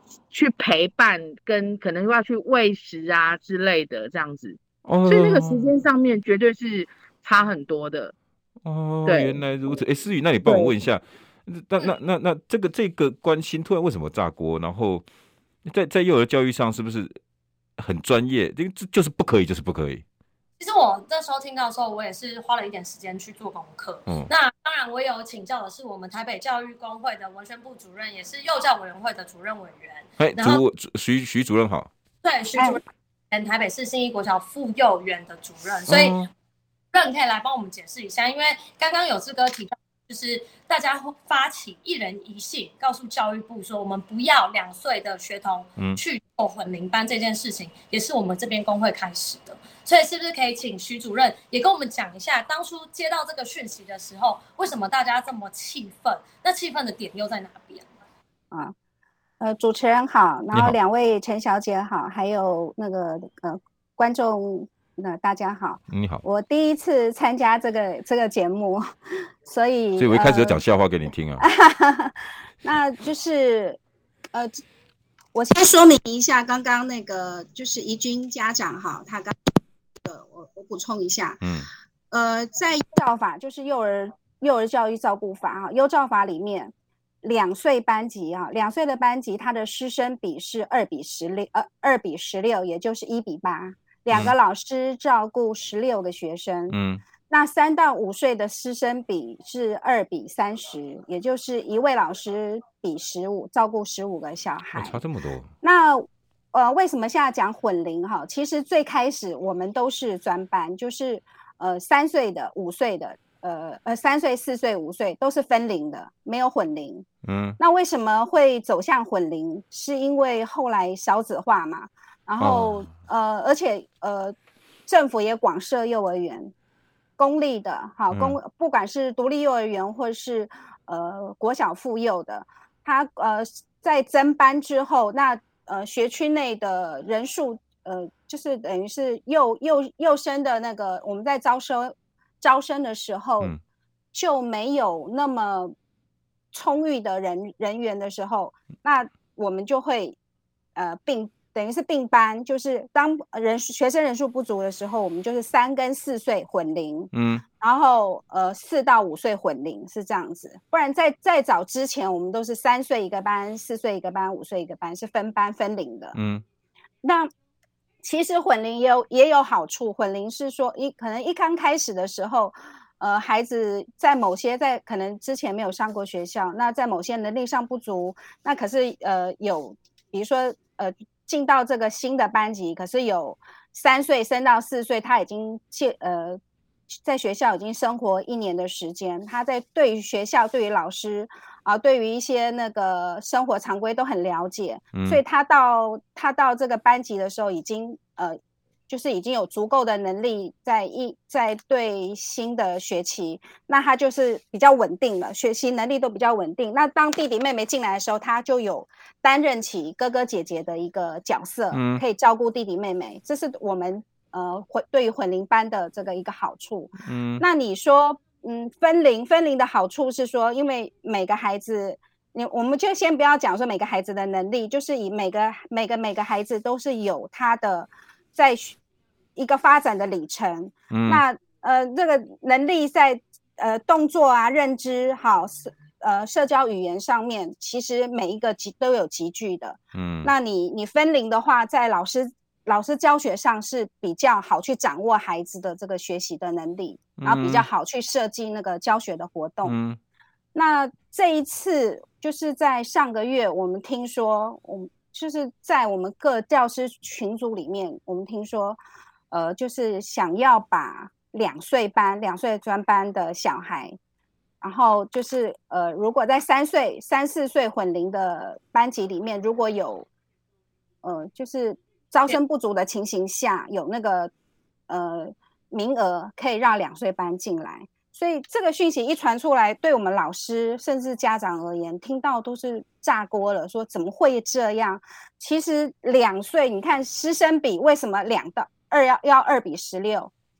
去陪伴，跟可能要去喂食啊之类的这样子。所以那个时间上面绝对是差很多的。哦，对，原来如此。哎，思雨，那你帮我问一下。那那那那这个这个关心突然为什么炸锅？然后在在幼儿教育上是不是很专业？这个这就是不可以，就是不可以。其实我那时候听到的时候，我也是花了一点时间去做功课。嗯，那当然我有请教的是我们台北教育工会的文宣部主任，也是幼教委员会的主任委员。哎，主徐徐主任好。对，徐主任，台北市信义国小妇幼园的主任，所以主任可以来帮我们解释一下，因为刚刚有志哥提到。就是大家会发起一人一信，告诉教育部说，我们不要两岁的学童去做混龄班这件事情，也是我们这边工会开始的。所以是不是可以请徐主任也跟我们讲一下，当初接到这个讯息的时候，为什么大家这么气愤？那气愤的点又在哪边？啊，呃，主持人好，然后两位陈小姐好，还有那个呃观众。那大家好，你好，我第一次参加这个这个节目，所以所以我一开始要讲笑话给你听啊。呃、那就是呃，我先说明一下，刚刚那个就是怡君家长哈，他刚呃，我我补充一下，嗯，呃，在幼教法就是幼儿幼儿教育照顾法哈，幼教法里面两岁班级啊，两岁的班级，他的师生比是二比十六，呃，二比十六，也就是一比八。两个老师照顾十六个学生，嗯，那三到五岁的师生比是二比三十，也就是一位老师比十五照顾十五个小孩，差这么多。那呃，为什么现在讲混龄哈？其实最开始我们都是专班，就是呃三岁的、五岁的，呃呃三岁、四岁、五岁都是分龄的，没有混龄。嗯，那为什么会走向混龄？是因为后来少子化嘛？然后、哦、呃，而且呃，政府也广设幼儿园，公立的，好公，不管是独立幼儿园或是呃国小妇幼的，它呃在增班之后，那呃学区内的人数呃就是等于是幼幼幼生的那个我们在招生招生的时候、嗯、就没有那么充裕的人人员的时候，那我们就会呃并。等于是并班，就是当人学生人数不足的时候，我们就是三跟四岁混龄，嗯，然后呃四到五岁混龄是这样子，不然在再早之前，我们都是三岁一个班，四岁一个班，五岁一个班，是分班分龄的，嗯。那其实混龄也有也有好处，混龄是说一可能一刚开始的时候，呃，孩子在某些在可能之前没有上过学校，那在某些能力上不足，那可是呃有比如说呃。进到这个新的班级，可是有三岁升到四岁，他已经呃在学校已经生活一年的时间，他在对于学校、对于老师啊、对于一些那个生活常规都很了解，嗯、所以他到他到这个班级的时候，已经呃。就是已经有足够的能力在一在对新的学期，那他就是比较稳定了，学习能力都比较稳定。那当弟弟妹妹进来的时候，他就有担任起哥哥姐姐的一个角色，嗯，可以照顾弟弟妹妹。这是我们呃混对于混龄班的这个一个好处。嗯，那你说，嗯，分龄分龄的好处是说，因为每个孩子，你我们就先不要讲说每个孩子的能力，就是以每个每个每个孩子都是有他的。在一个发展的里程，嗯、那呃，这个能力在呃动作啊、认知、好社呃社交语言上面，其实每一个集都有集聚的。嗯，那你你分龄的话，在老师老师教学上是比较好去掌握孩子的这个学习的能力，然后比较好去设计那个教学的活动。嗯，那这一次就是在上个月，我们听说我们。就是在我们各教师群组里面，我们听说，呃，就是想要把两岁班、两岁专班的小孩，然后就是呃，如果在三岁、三四岁混龄的班级里面，如果有，呃，就是招生不足的情形下，有那个呃名额可以让两岁班进来。所以这个讯息一传出来，对我们老师甚至家长而言，听到都是炸锅了。说怎么会这样？其实两岁，你看师生比为什么两到二要要二比十六？